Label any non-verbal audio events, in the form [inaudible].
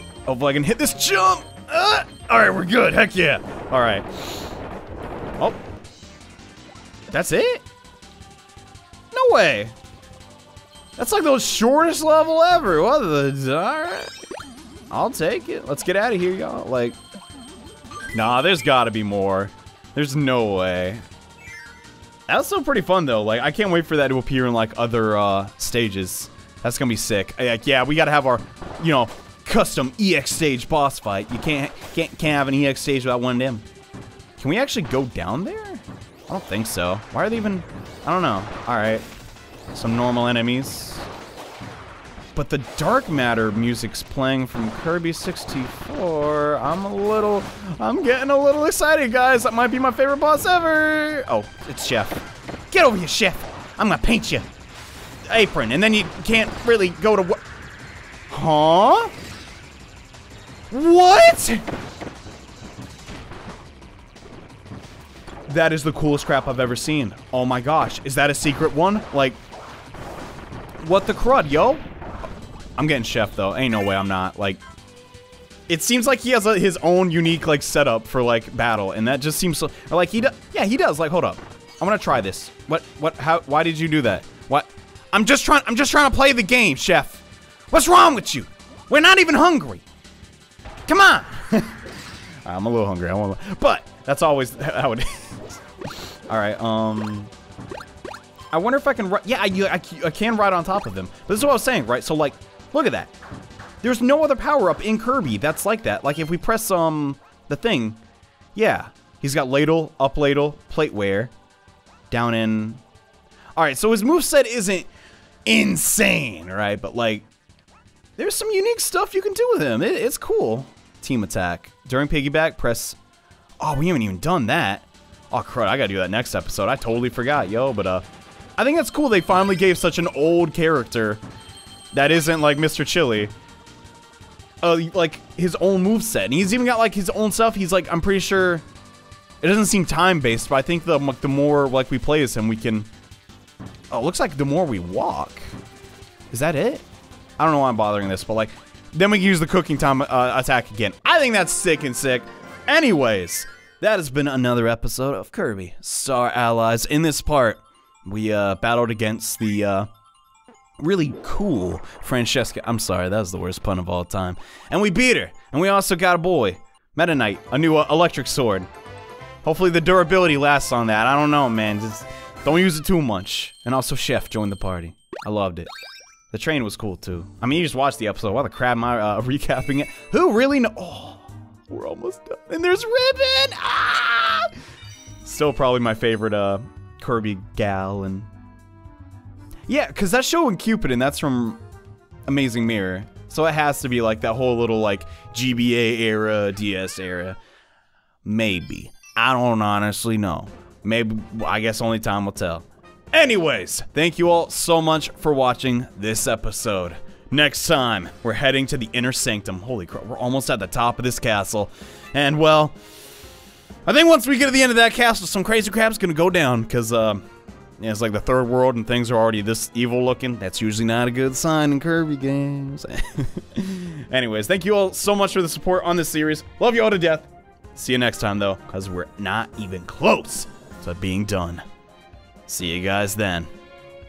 Hopefully I can hit this jump. Uh, all right, we're good. Heck yeah. All right. Oh, that's it? No way. That's like the shortest level ever. What the? All right. I'll take it. Let's get out of here, y'all. Like, nah, there's gotta be more. There's no way. That's still pretty fun, though. Like, I can't wait for that to appear in, like, other, uh, stages. That's gonna be sick. Like, yeah, we gotta have our, you know, custom EX stage boss fight. You can't, can't, can't have an EX stage without one of them. Can we actually go down there? I don't think so. Why are they even... I don't know. Alright. Some normal enemies. But the dark matter music's playing from Kirby 64. I'm a little... I'm getting a little excited, guys. That might be my favorite boss ever. Oh, it's Chef. Get over here, Chef. I'm gonna paint you. Apron, and then you can't really go to what... Huh? What? That is the coolest crap I've ever seen. Oh my gosh. Is that a secret one? Like, what the crud, yo? I'm getting chef, though. Ain't no way I'm not. Like, it seems like he has a, his own unique, like, setup for, like, battle. And that just seems so... Like, he does... Yeah, he does. Like, hold up. I'm gonna try this. What? What? How? Why did you do that? What? I'm just trying... I'm just trying to play the game, chef. What's wrong with you? We're not even hungry. Come on. [laughs] I'm a little hungry. I want, but that's always [laughs] how it is. All right, um... I wonder if I can... Yeah, I, I, I can ride on top of them. But this is what I was saying, right? So, like, look at that. There's no other power-up in Kirby that's like that. Like, if we press, um, the thing, yeah. He's got ladle, up ladle, plateware, down in... Alright, so his moveset isn't insane, right? But, like, there's some unique stuff you can do with him. It, it's cool. Team attack. During piggyback, press... Oh, we haven't even done that. Oh, crud, I gotta do that next episode. I totally forgot, yo, but, uh, I think that's cool they finally gave such an old character that isn't, like, Mr. Chili uh, like his own move set, and he's even got like his own stuff. He's like, I'm pretty sure it doesn't seem time based, but I think the like, the more like we play as him, we can. Oh, looks like the more we walk. Is that it? I don't know why I'm bothering this, but like, then we can use the cooking time uh, attack again. I think that's sick and sick. Anyways, that has been another episode of Kirby Star Allies. In this part, we uh, battled against the uh, really cool Francisca. I'm sorry, that was the worst pun of all time. And we beat her. And we also got a boy, Meta Knight, a new uh, electric sword. Hopefully the durability lasts on that. I don't know, man. Just don't use it too much. And also Chef joined the party. I loved it. The train was cool too. I mean, you just watched the episode. Why the crap am I uh, [laughs] recapping it? Who really know? Oh, we're almost done. And there's Ribbon. Ah! Still probably my favorite uh, Kirby gal and yeah, because that show in Cupid and that's from Amazing Mirror. So it has to be like that whole little like GBA era, DS era. Maybe. I don't honestly know. Maybe, I guess only time will tell. Anyways, thank you all so much for watching this episode. Next time, we're heading to the Inner Sanctum. Holy crap, we're almost at the top of this castle. And, well, I think once we get to the end of that castle, some crazy crap's gonna go down, because, uh, yeah, it's like the third world and things are already this evil looking. That's usually not a good sign in Kirby games. [laughs] Anyways, thank you all so much for the support on this series. Love you all to death. See you next time, though, because we're not even close to being done. See you guys then.